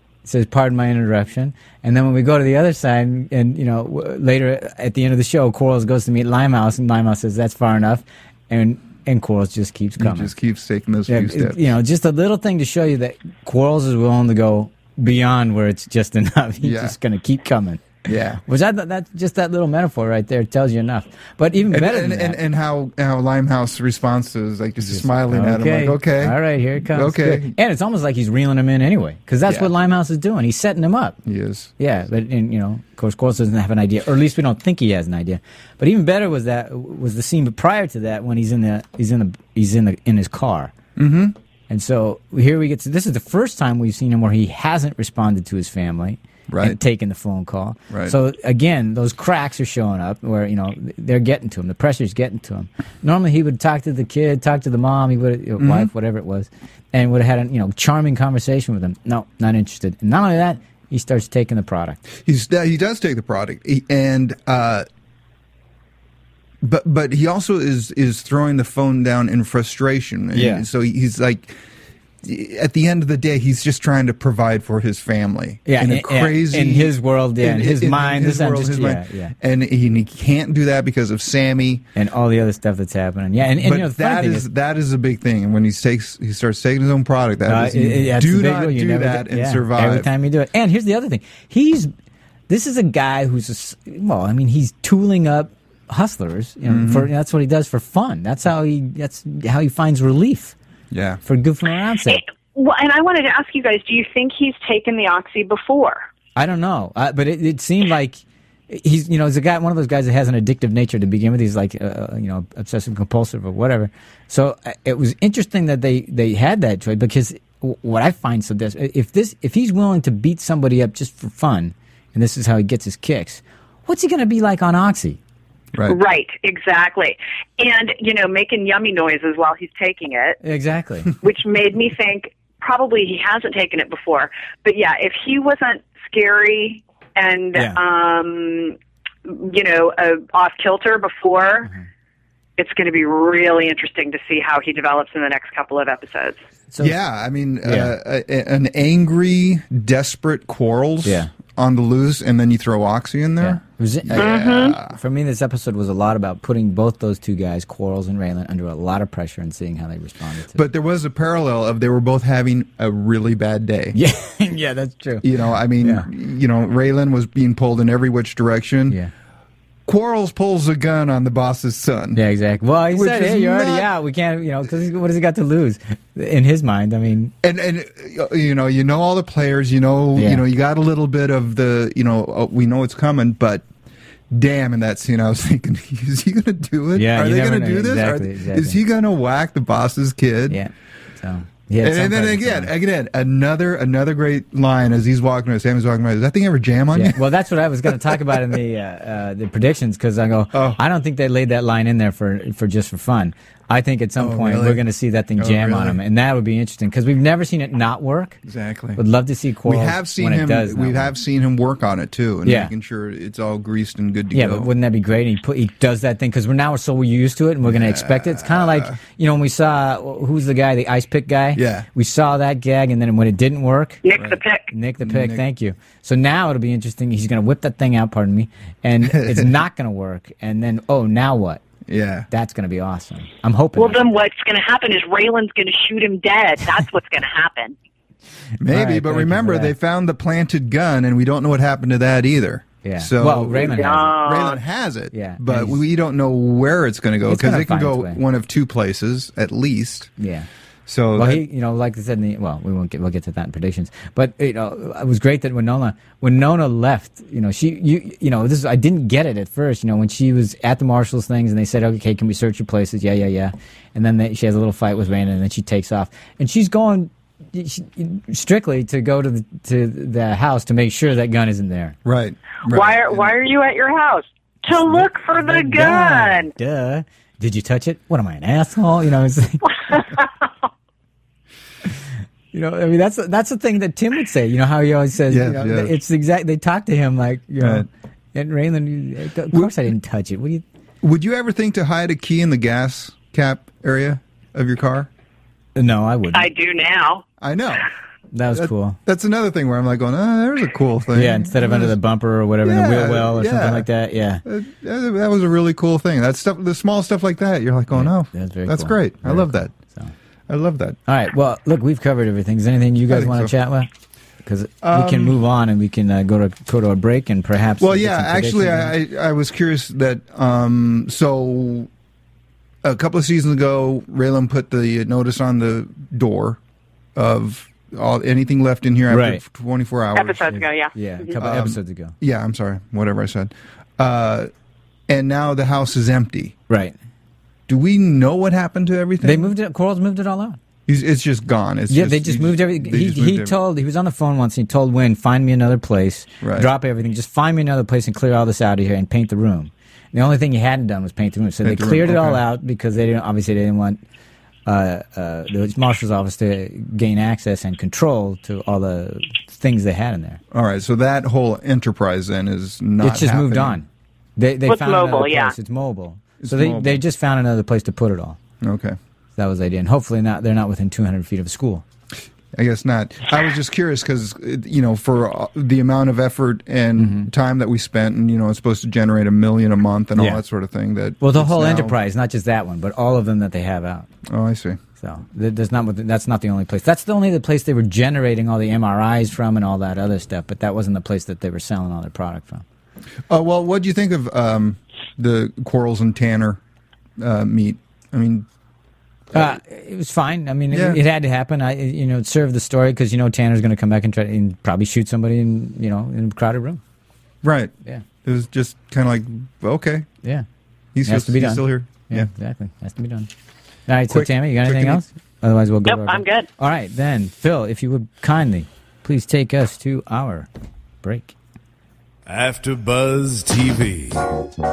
says, "Pardon my interruption," and then when we go to the other side, and, and you know, w- later at the end of the show, Quarles goes to meet Limehouse, and Limehouse says, "That's far enough," and and Quarles just keeps He coming. just keeps taking those Yeah, few it- steps. you know, just a little thing to show you that Quarles is willing to go beyond where it's just enough. He's Yeah. just going to keep coming. yeah. Was that that just that little metaphor right there tells you enough? But even And, better and, than and, that, and how how Limehouse responds to is like just, smiling at him, like okay, all right, here it comes. Okay. Good. and it's almost like he's reeling him in anyway, because that's Yeah. what Limehouse is doing. He's setting him up. He is. Yeah, but and, you know, of course, Quarles doesn't have an idea, or at least we don't think he has an idea. But even better was that was the scene prior to that when he's in the he's in the he's in the in his car. Mm-hmm. And so here we get to this is the first time we've seen him where he hasn't responded to his family. Right. And taken the phone call. Right. So again, those cracks are showing up where you know they're getting to him. The pressure's getting to him. Normally, he would talk to the kid, talk to the mom, he would you know, Mm-hmm. wife, whatever it was, and would have had a you know charming conversation with him. No, not interested. And not only that, he starts taking the product. He's he does take the product He- and uh, but but he also is is throwing the phone down in frustration. And Yeah. So he's like. At the end of the day, he's just trying to provide for his family. Yeah, in a in- in- crazy in his world, yeah, in his mind, his this- I'm world, just- his yeah, mind. yeah. And he, and he can't do that because of Sammy. and all the other stuff that's happening. Yeah, and, and but you know, the that funny thing is, that is a big thing. And when he takes he starts taking his own product, that uh, is- it- it- yeah, it's a do big not rule. You do never that do- and yeah, survive. every time you do it. And here's the other thing: he's this is a guy who's a s well, I mean, he's tooling up hustlers. You know, for Mm-hmm. that's what he does for fun. That's how he that's how he finds relief Yeah. for goofing around. Sake. Well, and I wanted to ask you guys: Do you think he's taken the oxy before? I don't know, uh, but it, it seemed like he's you know he's a guy one of those guys that has an addictive nature to begin with. He's like uh, you know obsessive compulsive or whatever. So uh, it was interesting that they they had that choice because w- what I find so this if this if he's willing to beat somebody up just for fun and this is how he gets his kicks, what's he going to be like on oxy? Right. Right, exactly. And, you know, making yummy noises while he's taking it, Exactly. which made me think probably he hasn't taken it before. But yeah, if he wasn't scary and, Yeah. um, you know, uh, off kilter before, it's going to be really interesting to see how he develops in the next couple of episodes. So Yeah, I mean, Uh, a, a- an angry, desperate quarrels Yeah. on the loose, and then you throw Oxy in Yeah. there. It was- uh, For me, this episode was a lot about putting both those two guys, Quarles and Raylan, under a lot of pressure and seeing how they responded to it. But there was a parallel of they were both having a really bad day. Yeah, yeah, that's true. You know, I mean, Yeah. you know, Raylan was being pulled in every which direction. Yeah. Quarles pulls a gun on the boss's son. Yeah, exactly. Well, he Which said, is "Hey, you're not- already out. We can't, you know, because what has he got to lose?" In his mind, I mean, and and uh, you know you know all the players you know Yeah. you know you got a little bit of the you know uh, we know it's coming but damn in that scene i was thinking is he gonna do it Yeah, are you they never gonna know. do this Are Exactly, they- exactly. is he gonna whack the boss's kid yeah. So yeah, and, and then again again another another great line as he's walking by sammy's walking by does that thing ever jam on yeah. you Well, that's what I was going to talk about in the uh, uh, the predictions because I go, Oh. I don't think they laid that line in there for for just for fun. I think at some Oh, point really? we're going to see that thing Oh, jam on really? him, and that would be interesting because we've never seen it not work. exactly Would love to see Quarles. we have seen when him It does not we work. have seen him work on it too and Yeah. making sure it's all greased and good to Yeah, go but wouldn't that be great? And he put he does that thing because we're now so we're used to it and we're going to expect it. It's kind of like you know when we saw who's the guy, the ice pick guy. Yeah. we saw that gag, and then when it didn't work, Nick the pick. Nick the pick. Nick. Thank you. So now it'll be interesting. He's going to whip that thing out. Pardon me, and it's not going to work. And then oh, now what? yeah That's going to be awesome. I'm hoping. Well, that's- then what's going to happen is Raylan's going to shoot him dead. That's what's going to happen. All Maybe, right, but thank you remember for that. they found the planted gun, and we don't know what happened to that either. yeah. So well, Raymond. Has it. Raylan has it. Yeah, But and he's- we don't know where it's going to go It's because gonna it can find go its way. one of two places at least. Yeah. So well, that- he, you know, like I said, in the, well, we won't get, we'll get to that in predictions. But you know, it was great that Winona, Winona left. You know, she, you, you know, this is, I didn't get it at first. You know, when she was at the Marshalls things, and they said, okay, can we search your places? Yeah, yeah, yeah. And then they, she has a little fight with Raina, and then she takes off, and she's going she, strictly to go to the, to the house to make sure that gun isn't there. right, right. Why are Why are you at your house to look for the gun? Duh. Did you touch it? What am I, an asshole? You know, it's like- you know, I mean, that's that's the thing that Tim would say. You know how he always says, Yes, you know, yes. it's the exact. They talk to him like, you know, Right. and Raylan. Of course, I didn't touch it. What do you? Would you ever think to hide a key in the gas cap area of your car? Uh, No, I wouldn't. I do now. I know. that was That- cool. That's another thing where I'm like going, oh, there's a cool thing. Yeah, instead of under the bumper or whatever, in Yeah, the wheel well or yeah. something like that. Yeah. Uh, that that was a really cool thing. That stuff, the small stuff like that, you're like, oh no, that's very cool. great. I Very love cool. that. So, I love that. all right. Well, look, we've covered everything. Is there anything you guys think want to so. Um, chat with? Because we can move on and we can uh, go to go to a break and perhaps. Well, get yeah, some actually, predictions. I, I I was curious that um so a couple of seasons ago, Raylan put the notice on the door of all anything left in here after Right. 24 hours. Episodes ago, yeah. Mm-hmm. Yeah, a couple episodes ago. Yeah, I'm sorry, whatever I said. Uh, and now the house is empty. Right. Do we know what happened to everything? They moved it. Coral's moved it all out. He's- It's just gone. It's yeah, they just he moved everything. they He, just he moved everything. told he was on the phone once. and He told Wynn, find me another place, Right. drop everything, just find me another place and clear all this out of here and paint the room. And the only thing he hadn't done was paint the room, so Paint they the room, cleared it all okay. out because they didn't obviously they didn't want uh, uh, the marshal's office to gain access and control to all the things they had in there. All right, so that whole enterprise then is not. it's just moved happening. on. They they Well, it's found mobile, another place. yeah. It's mobile. It's so they mobile. they just found another place to put it all. Okay, That was the idea, and hopefully not they're not within 200 feet of school. I guess not. I was just curious because you know for uh, the amount of effort and Mm-hmm. time that we spent, and you know it's supposed to generate a million a month and Yeah. all that sort of thing. That Well, the it's whole now- enterprise, not just that one, but all of them that they have out. Oh, I see. So th- there's not that's not the only place. That's the only the place they were generating all the MRIs from and all that other stuff. But that wasn't the place that they were selling all their product from. Oh well, what do you think of um, the Quarles and Tanner uh, meet? I mean, Uh, it was fine. I mean, Yeah. it, it had to happen. I you know it served the story because you know Tanner's going to come back and try and probably shoot somebody in you know in a crowded room. right? Yeah, It was just kind of like okay, yeah, he's, Has just, to be he's done. still here. yeah. Exactly. Has to be done. All right, Quick- so Tammy, you got quick anything and e- else? Otherwise, we'll go. Nope, to our I'm break. good. All right, then Phil, if you would kindly please take us to our break. After Buzz TV.